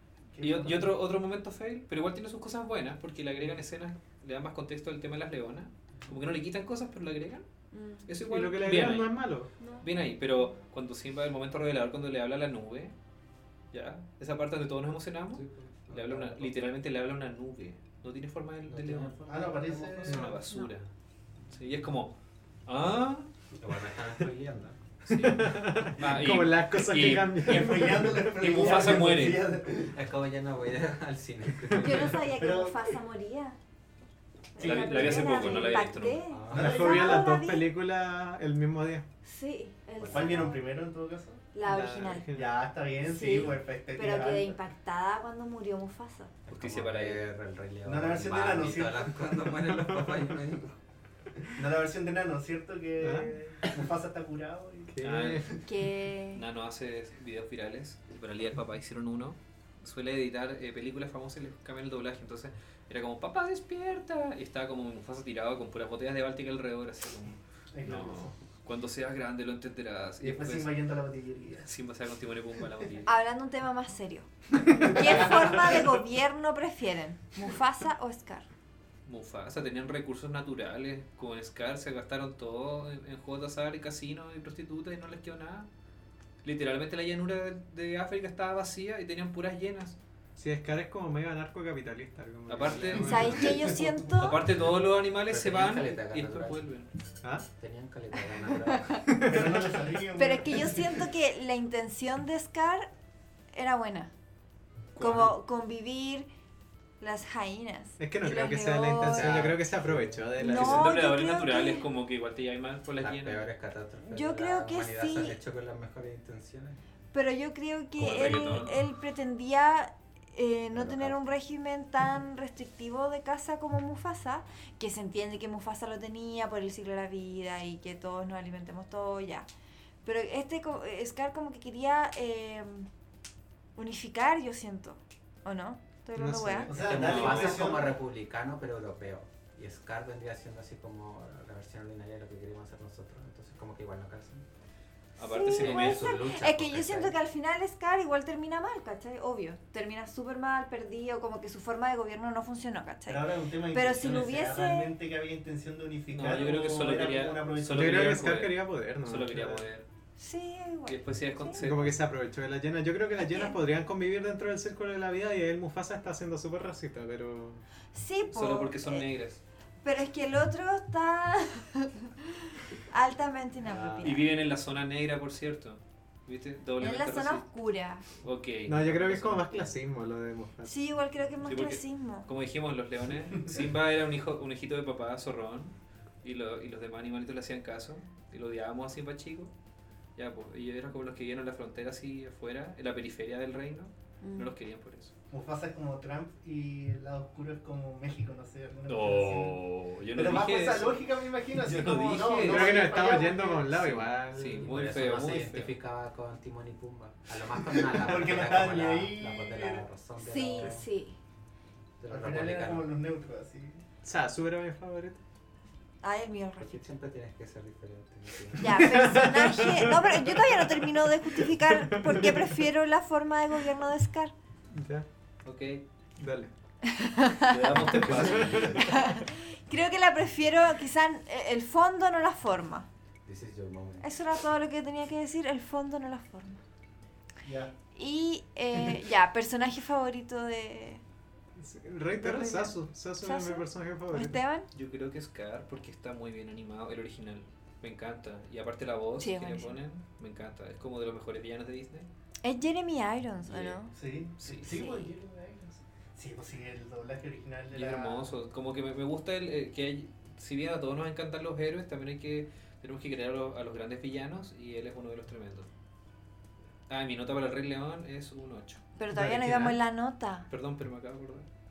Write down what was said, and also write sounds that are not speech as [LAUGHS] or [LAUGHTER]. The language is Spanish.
qué Y, o- bueno. y otro, otro momento fail, pero igual tiene sus cosas buenas, porque le agregan escenas, le dan más contexto al tema de las leonas. Como que no le quitan cosas, pero le agregan. Mm. Eso Y igual lo que le bien, eh. agregan no ahí, es malo. bien ahí, pero cuando Simba, el momento revelador, cuando le habla a la nube, ya, esa parte donde todos nos emocionamos, le habla una, literalmente le habla a una nube. No tiene forma de, de león. Ah, no, parece- Es una basura. Sí, y es como, [LAUGHS] ah, Igual me están spoileando. sí. Ah, y- como las cosas y- que cambian. [LAUGHS] y- Y Mufasa muere. Es como ya no voy [LAUGHS] al cine. Yo no sabía que Pero- Mufasa moría. La vi- la vi hace primera poco, no Ah. la me había visto impacté. nunca. Las Sí, fui a las la dos vi. películas el mismo día. Sí, el ¿Cuál sábado. vieron primero en todo caso? La original. Ya, está bien, Sí, sí, pues, perfecto. Pero quedé impactada cuando murió Mufasa. Justicia para ella. el Rey León. No, la versión de la Bambi, noción. todas las- Cuando mueren los papás, yo no digo. No la versión de Nano, ¿cierto? Que Mufasa está curado. y- ¿Qué? Ah, [LAUGHS] Que... Nano hace videos virales y para el día del papá hicieron uno. Suele editar eh, películas famosas y les cambia el doblaje. Entonces era como, papá despierta. Y estaba como Mufasa tirado con puras botellas de Báltica alrededor. Así como, Es no, glorioso. cuando seas grande lo entenderás. Y después Simba yendo a la botillería. [LAUGHS] Simba se va con Timón y Pumba a [LAUGHS] la botella. Hablando un tema más serio. ¿Qué forma de gobierno prefieren? ¿Mufasa o Scar? Mufasa, tenían recursos naturales. Con Scar se gastaron todo en, en juegos de azar y casinos y prostitutas y no les quedó nada. Literalmente la llanura de, de África estaba vacía y tenían puras llenas. Sí, Scar es como mega narcocapitalista. como que- Aparte- ¿Sabéis que yo siento? Aparte todos los animales Pero se tenían van caleta acá y después natural. vuelven. ¿Ah? Tenían caleta de ganadora. Pero no lo sabíamos. Pero es que yo siento que la intención de Scar era buena. ¿Cuál? Como convivir las jainas. Es que no y creo los que sea la intención, leones. yo creo que se aprovechó de la No, que son yo depredadores creo naturales, que- como que igual te llaman mal por las Las hienas. peores Yo catástrofes. de la creo que humanidad sí. Se han hecho con las mejores intenciones. Pero yo creo Como que el él, reggaetón. él pretendía eh, no Pero tener acá. un régimen tan restrictivo de casa como Mufasa, que se entiende que Mufasa lo tenía por el ciclo de la vida y que todos nos alimentemos todo ya. Pero este co- eh, Scar como que quería eh, unificar, yo siento, ¿o no? Estoy No hablando sé. weá. O sea, Este da la Mufasa es impresión- como republicano, pero europeo. Y Scar vendría siendo así como la versión ordinaria de lo que queremos hacer nosotros. Entonces, como que igual no casan. Aparte Sí, puede se comió su ser. lucha, Es que porque yo siento está- que al final Scar igual termina mal, ¿cachai? Obvio, termina súper mal, perdido, como que su forma de gobierno no funcionó, ¿cachai? Pero ahora es un tema de Pero si intenciones, lo ¿será hubiese- realmente que había intención de unificar. No, yo creo que o solo era quería- como una Yo solo- creo quería que Scar poder. quería poder, ¿no? solo quería poder. Sí, Y igual. después se descon- se- Como que se aprovechó de las llenas. Yo creo que las Bien. llenas podrían convivir dentro del círculo de la vida y el Mufasa está siendo súper racista, pero. Sí, po, solo porque son eh, negras. Pero es que el otro está [LAUGHS] altamente Y inapropiado. viven en la zona negra, por cierto. ¿Viste? en Doblemente la zona racista. oscura. Ok. No, yo creo que es como Zona más clasismo lo de Mufasa. Sí, igual creo que es más Sí, porque- clasismo. Como dijimos, los leones, Simba era un hijo, un hijito de papá zorrón y, lo- y los demás animalitos le hacían caso y lo odiábamos a Simba chico. Ya, pues, ellos eran como los que vivían en la frontera así afuera, en la periferia del reino. Mm. No los querían por eso. Mufasa es como Trump y el lado oscuro es como México, no sé. alguna comparación. No, yo no Pero más por dije esa eso. lógico, me imagino. Así Yo no como, dije no, eso. no, Creo que nos sí, estamos fallamos, yendo porque- con un lado Sí, igual. sí, Y Muy por eso feo, no muy se feo. identificaba con Timón y Pumba. A lo más [LAUGHS] con Nala, Porque no era estaban como la, ni ahí. la voz de la razón de Sí, los- sí. de los Al final era como republicanos. los neutros, así. O sea, súper mi favorito. Ay, el mío el Porque Rafita. siempre tienes que ser diferente. ¿no? Ya, personaje. No, pero yo todavía no termino de justificar por qué prefiero la forma de gobierno de Scar. Ya, Ok, le dale. damos este paso. Creo Creo que la prefiero, quizás el fondo no la forma. This is your moment. Eso era todo lo que tenía que decir, el fondo no la forma. Ya. Y eh, ya, personaje favorito de Reitero, Reitero. Sasu. Sasu es Sasu. mi personaje favorito. Esteban. Yo creo que Scar porque está muy bien animado, el original. Me encanta. Y aparte la voz Sí, es que le buenísimo. ponen, me encanta. Es como de los mejores villanos de Disney. Es Jeremy Irons, ¿o Yeah. no? Sí, Sí. sí, Sí. sí. pues, Jeremy Irons. Sí, pues sí, el doblaje original de Y es la... hermoso. Como que me, me gusta el, eh, que hay, si bien a todos nos encantan los héroes, también hay que tenemos que crear a los, a los grandes villanos y él es uno de los tremendos. Ah, y mi nota para el Rey León es un 8. Pero La todavía no original. íbamos en la nota. Perdón, pero me acabo de acordar. [LAUGHS]